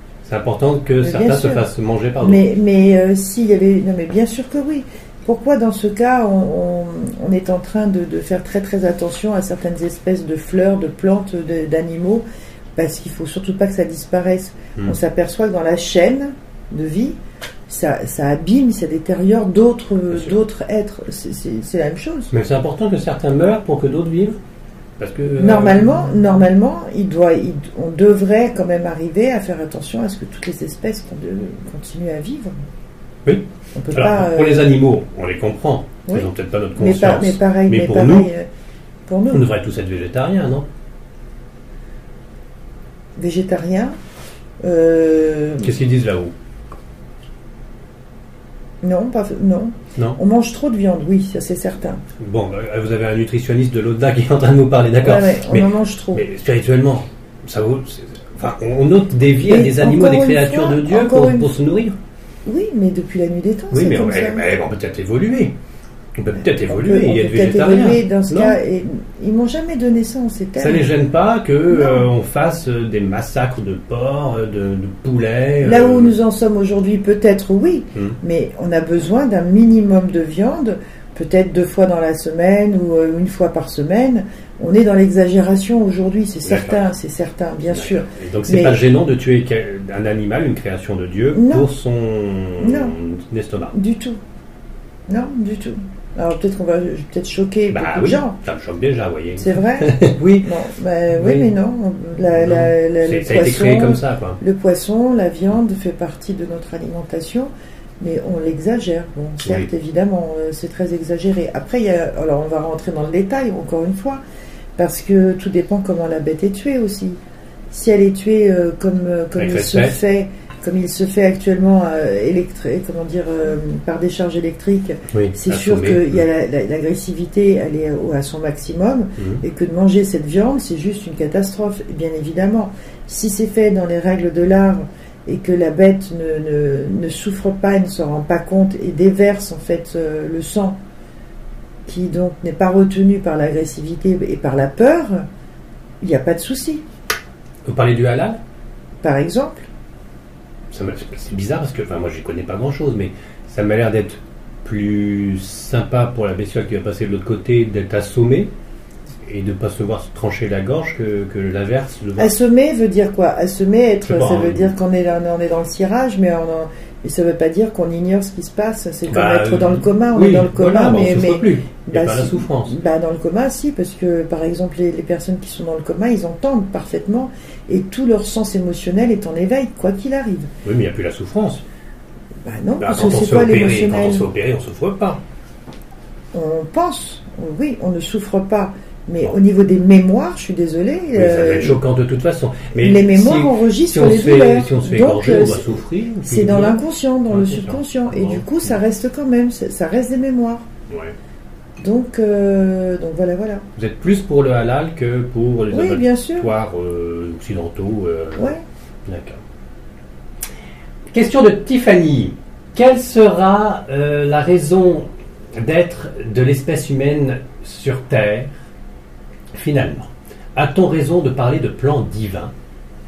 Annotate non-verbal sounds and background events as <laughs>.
C'est important que Mais certains bien se sûr. fassent manger par d'autres. Mais, mais euh, s'il y avait. Non, mais bien sûr que oui. Pourquoi, dans ce cas, on, on- on est en train de, de faire très très attention à certaines espèces de fleurs, de plantes, de- d'animaux Parce qu'il faut surtout pas que ça disparaisse. Hmm. On s'aperçoit que dans la chaîne de vie, ça, ça abîme, ça détériore d'autres Bien sûr. d'autres êtres. C'est- C'est c'est la même chose. Mais c'est important que certains meurent pour que d'autres vivent. Parce que. euh, Normalement, normalement, il doit, il- on devrait quand même arriver à faire attention à ce que toutes les espèces con- de- continuent à vivre. Oui. On peut Alors, pas. pour euh, les animaux, on les comprend. oui. Ils n'ont peut-être pas notre mais, conscience. pas- mais pareil, Mais mais, pour pareil, nous- euh, pour nous, On devrait tous être végétariens, non végétariens, euh, Qu'est-ce qu'ils disent là-haut non, pas, non, Non. on mange trop de viande, oui, ça c'est certain. Bon, bah, vous avez un nutritionniste de l'ODA qui est en train de nous parler, d'accord Ouais, ouais, on mais, en mange trop. mais spirituellement, ça vaut. c'est- Enfin, on ôte des vies à Mais des animaux, encore des une créatures fois, de Dieu encore pour, une pour se nourrir. Oui, mais depuis la nuit des temps, Oui, c'est mais, comme ouais, ça. mais on peut peut-être évoluer. On peut peut-être On peut- évoluer on et peut être peut-être végétarien. évoluer dans ce Non cas. Et, ils m'ont jamais donné ça en ces Ça termes. ne les gêne pas que Non. euh, on fasse euh, des massacres de porcs, euh, de, de poulets. Là euh, où nous en sommes aujourd'hui, peut-être oui, Hmm. mais on a besoin d'un minimum de viande, peut-être deux fois dans la semaine ou euh, une fois par semaine. On est dans l'exagération aujourd'hui, c'est D'accord. certain, c'est certain, bien sûr. Et donc c'est Mais- pas gênant de tuer quel- un animal, une création de Dieu, Non. pour son Non. estomac. Du tout. Non, du tout. Alors peut-être qu'on va je vais peut-être choquer Bah beaucoup oui, de gens. ça me choque déjà, vous voyez. C'est vrai <laughs> Oui, Non, bah, oui, Oui. mais non. La- Non. la- la- c'est- le ça a été poisson- créé comme ça, quoi. Le poisson, la viande fait partie de notre alimentation, mais on l'exagère. Bon, certes, évidemment, euh, c'est très exagéré. Après, il y a, alors on va rentrer dans le détail encore une fois, parce que tout dépend comment la bête est tuée aussi. Si elle est tuée euh, comme, euh, comme Avec il se respect. fait, comme il se fait actuellement, euh, électri- comment dire, euh, par décharge électrique, Oui, c'est à sûr sauver. qu'il y a la- la- l'agressivité, elle est au- à son maximum Mhm. et que de manger cette viande, c'est juste une catastrophe, bien évidemment. Si c'est fait dans les règles de l'art et que la bête ne, ne- ne souffre pas et ne s'en rend pas compte et déverse en fait euh, le sang, qui donc n'est pas retenu par l'agressivité et par la peur, il n'y a pas de souci. Vous parlez du halal Par exemple, Ça m'a- C'est bizarre parce que, enfin, moi, j'y connais pas grand-chose, mais ça m'a l'air d'être plus sympa pour la bestiole qui va passer de l'autre côté, d'être assommée et de pas se voir se trancher la gorge que, que l'inverse. de voir- assommer veut dire quoi Assommer, être, Je sais pas, ça hein. veut dire qu'on est, là- on est dans le cirage, mais on en- mais ça ne veut pas dire qu'on ignore ce qui se passe. C'est comme Bah, être dans le coma, on oui, est dans le coma, voilà, bah, on mais- souffre mais plus. Il n'y a Bah, pas la si. souffrance. Bah, dans le coma, si, parce que par exemple, les, les personnes qui sont dans le coma, ils entendent parfaitement et tout leur sens émotionnel est en éveil, quoi qu'il arrive. Oui, mais il n'y a plus la souffrance. Bah non, Bah, parce quand, que on c'est se quoi fait opérer, quand on l'émotionnel se fait opérer, on ne souffre pas. On pense, oui, on ne souffre pas, mais au niveau des mémoires, je suis désolée, Mais ça va euh, être choquant de toute façon. Mais les mémoires si- si, enregistrent on les se fait, douleurs. si on se fait Donc, égorger, euh, on va souffrir. c'est puis- dans l'inconscient, dans le Inconscient. subconscient, et du coup, ça reste quand même, ça ça reste des mémoires. Ouais. Donc, euh, donc voilà, voilà. Vous êtes plus pour le halal que pour les Oui, bien sûr. abattoirs euh, occidentaux. euh, Ouais. D'accord. Question de Tiffany. Quelle sera euh, la raison d'être de l'espèce humaine sur Terre, finalement A-t-on raison de parler de plan divin